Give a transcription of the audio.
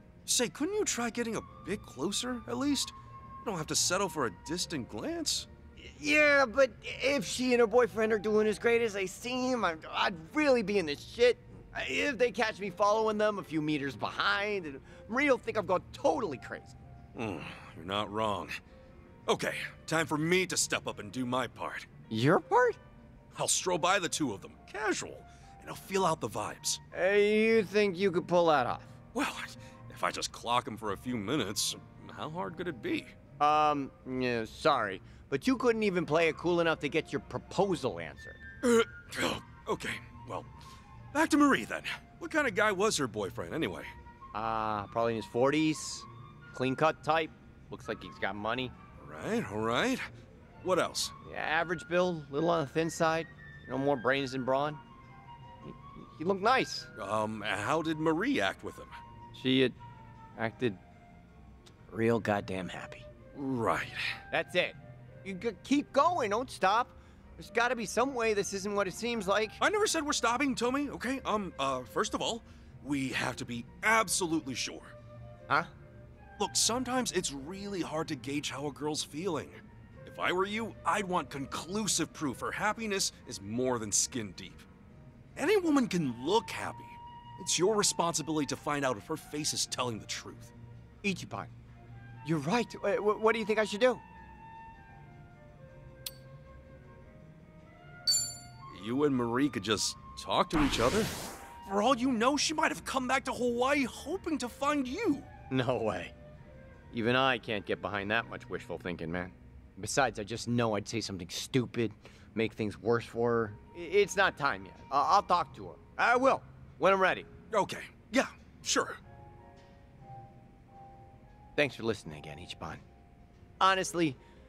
Say, couldn't you try getting a bit closer, at least? You don't have to settle for a distant glance. Yeah, but if she and her boyfriend are doing as great as they seem, I'd, I'd really be in the shit. If they catch me following them a few meters behind, and Marie will think I've gone totally crazy. Mm, you're not wrong. Okay, time for me to step up and do my part. Your part? I'll stroll by the two of them, casual, and I'll feel out the vibes. Uh, you think you could pull that off? Well, if I just clock them for a few minutes, how hard could it be? Um, yeah, sorry, but you couldn't even play it cool enough to get your proposal answered. Uh, oh, okay, well, back to Marie then. What kind of guy was her boyfriend, anyway? Uh, probably in his 40s, clean cut type. Looks like he's got money. All right, all right. What else? Yeah, average build, little on the thin side. Know, more brains than brawn. He, he looked nice. Um, how did Marie act with him? She had acted real goddamn happy. Right. That's it. You g- keep going, don't stop. There's gotta be some way this isn't what it seems like. I never said we're stopping, Tommy, okay? Um, uh, first of all, we have to be absolutely sure. Huh? Look, sometimes it's really hard to gauge how a girl's feeling. If I were you, I'd want conclusive proof her happiness is more than skin deep. Any woman can look happy. It's your responsibility to find out if her face is telling the truth. Ichiban, you're right. Uh, What do you think I should do? You and Marie could just talk to each other. For all you know, she might have come back to Hawaii hoping to find you. No way. Even I can't get behind that much wishful thinking, man. Besides, I just know I'd say something stupid, make things worse for her. It's not time yet. I'll talk to her. I will, when I'm ready. Okay, yeah, sure. Thanks for listening again, Ichiban. Honestly,